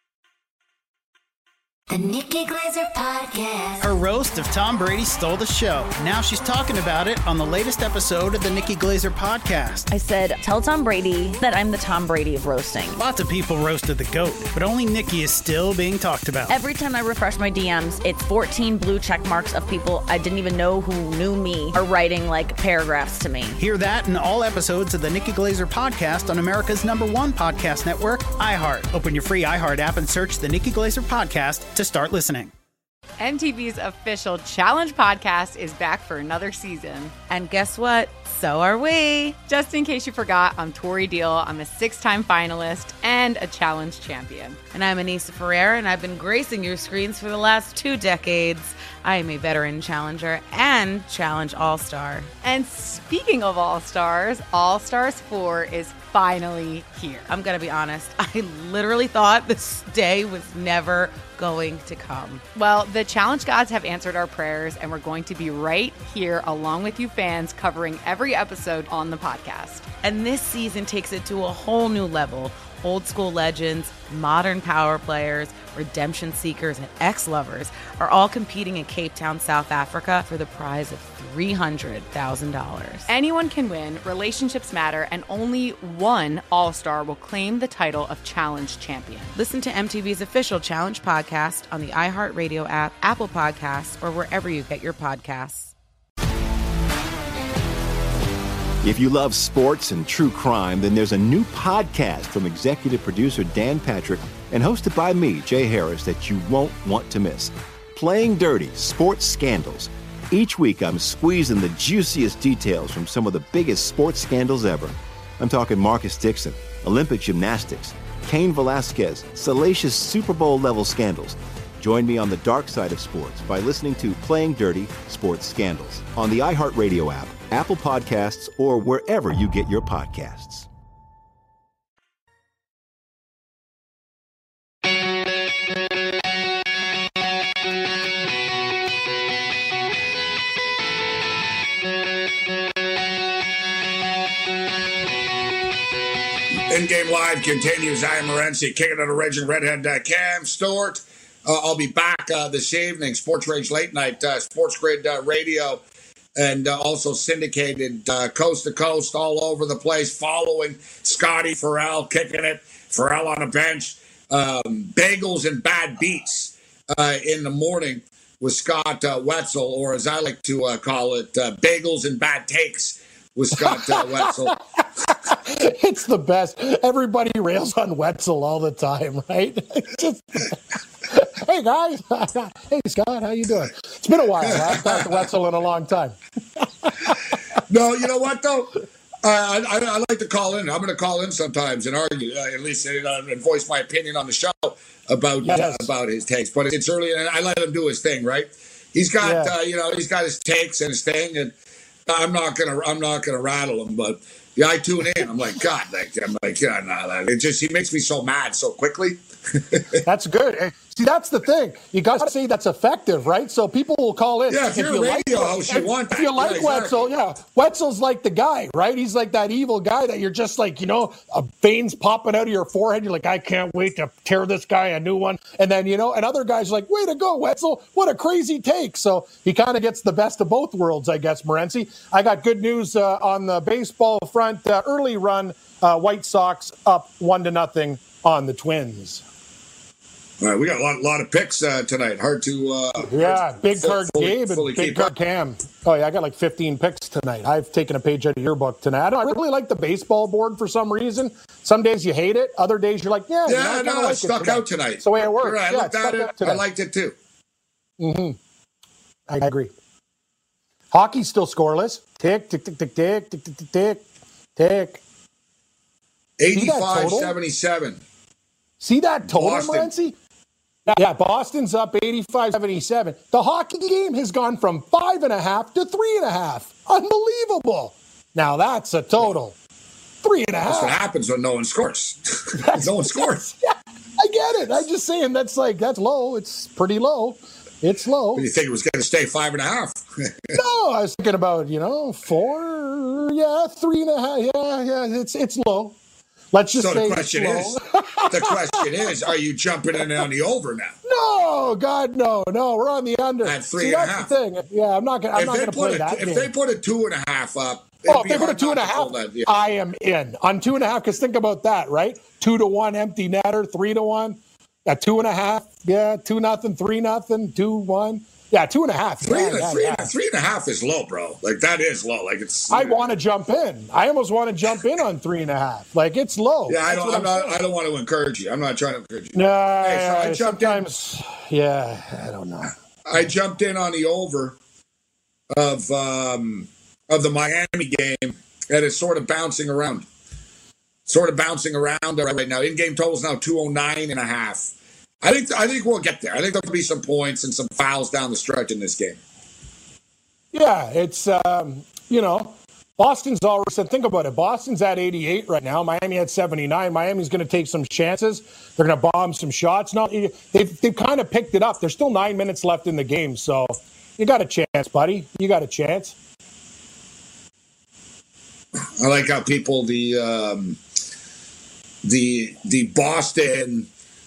The Nikki Glazer Podcast. Her roast of Tom Brady stole the show. Now she's talking about it on the latest episode of the Nikki Glazer podcast. I said, tell Tom Brady that I'm the Tom Brady of roasting. Lots of people roasted the GOAT, but only Nikki is still being talked about. Every time I refresh my DMs, it's 14 blue check marks of people I didn't even know who knew me are writing like paragraphs to me. Hear that in all episodes of the Nikki Glazer podcast on America's number one podcast network, iHeart. Open your free iHeart app and search the Nikki Glazer podcast to start listening. MTV's official Challenge podcast is back for another season. And guess what? So are we. Just in case you forgot, I'm Tori Deal. I'm a six time finalist and a challenge champion. And I'm Aneesa Ferreira, and I've been gracing your screens for the last two decades. I am a veteran challenger and challenge all star. And speaking of all stars, All Stars 4 is finally here. I'm going to be honest, I literally thought this day was never going to come. Well, the challenge gods have answered our prayers, and we're going to be right here along with you fans covering every episode on the podcast. And this season takes it to a whole new level. Old school legends, modern power players, redemption seekers, and ex lovers are all competing in Cape Town, South Africa for the prize of $300,000. Anyone can win, relationships matter, and only one All Star will claim the title of Challenge Champion. Listen to MTV's official Challenge podcast on the iHeartRadio app, Apple Podcasts, or wherever you get your podcasts. If you love sports and true crime, then there's a new podcast from executive producer Dan Patrick and hosted by me, Jay Harris, that you won't want to miss. Playing Dirty Sports Scandals. Each week, I'm squeezing the juiciest details from some of the biggest sports scandals ever. I'm talking Marcus Dixon, Olympic gymnastics, Cain Velasquez, salacious Super Bowl level scandals. Join me on the dark side of sports by listening to Playing Dirty Sports Scandals on the iHeartRadio app, Apple Podcasts, or wherever you get your podcasts. In game live continues. I am Morency, kicking it a raging redhead. Uh, Cam. Uh, I'll be back uh, this evening. Sports Rage Late Night, uh, Sports Grid uh, Radio, and uh, also syndicated uh, coast to coast all over the place. Following Scotty Farrell, kicking it. Farrell on a bench. Um, bagels and bad beats uh, in the morning with Scott uh, Wetzel, or as I like to uh, call it, uh, bagels and bad takes with Scott uh, Wetzel. it's the best. Everybody rails on Wetzel all the time, right? Hey guys, hey Scott, how you doing? It's been a while. I haven't talked to Wetzel in a long time. no, you know what though? Uh, I, I, I like to call in. I'm going to call in sometimes and argue, uh, at least, uh, and voice my opinion on the show about Yes. about his takes. But it's early, and I let him do his thing. Right? He's got, Yeah. uh, you know, he's got his takes and his thing, and I'm not gonna, I'm not gonna rattle him. But yeah, I tune in. I'm like, God, like, I'm like, yeah, nah, nah. it just he makes me so mad so quickly. That's good. See, that's the thing. You got to say that's effective, right? So people will call in. Yeah, if you're a radio host, you if, want if you like Yeah. Wetzel, yeah, Wetzel's like the guy, right? He's like that evil guy that you're just like, you know, a veins popping out of your forehead. You're like, I can't wait to tear this guy a new one. And then you know, and other guys are like, way to go, Wetzel! What a crazy take. So he kind of gets the best of both worlds, I guess. Morency. I got good news uh, on the baseball front. Uh, early run, uh, White Sox up one to nothing on the Twins. All right, we got a lot, lot of picks uh, tonight. Hard to uh, Yeah, big full- card fully- Gabe fully and big card up. Cam. Oh yeah, I got like 15 picks tonight. I've taken a page out of your book tonight. I, don't, I really like the baseball board for some reason. Some days you hate it. Other days you're like, yeah, you know, I Yeah, no, like it stuck out tonight. It's the way it works. Right, I looked at it. I liked it too. hmm I agree. Hockey's still scoreless. Tick, tick, tick, tick, tick, tick, tick, tick, tick, tick. See that 85 total? 77. See that total. Morency? Yeah, Boston's up 85 77. The hockey game has gone from five and a half to three and a half. Unbelievable. Now that's a total. Three and a half. That's what happens when no one scores. no one scores. Yeah, I get it. I'm just saying that's like, that's low. It's pretty low. It's low. You think it was going to stay five and a half? no, I was thinking about, you know, four, yeah, three and a half. Yeah, yeah, it's, it's low. Let's just so say the question is, the question is, are you jumping in on the over now? No, God, no, no. We're on the under. At three See, and a that's half. the thing. Yeah, I'm not gonna. I'm if not gonna put play a, that. if game. they put a two and a half up, Oh, if they put a two and a half, that, yeah. I am in on two and a half. Because think about that, right? Two to one empty netter, three to one, at two and a half, yeah, two nothing, three nothing, two one, yeah, two and a half. Three, yeah, and a, yeah, three, yeah. and a, three and a half is low, bro. Like that is low. Like it's. I want to jump in. I almost want to jump in on three and a half. Like it's low. yeah, I That's don't. I'm not. I don't want to encourage you. I'm not trying to encourage you. No, Hey, so I yeah, jumped in. yeah, I don't know. I jumped in on the over of um, of the Miami game, and it's sort of bouncing around, sort of bouncing around right now. In game totals now 209 and a half. I think I think we'll get there. I think there'll be some points and some fouls down the stretch in this game. Yeah, it's um, you know, Boston's already said. Think about it. Boston's at 88 right now. Miami at 79. Miami's going to take some chances. They're going to bomb some shots. No, they've they've kind of picked it up. There's still nine minutes left in the game, so you got a chance, buddy. You got a chance. I like how people the um, the the Boston,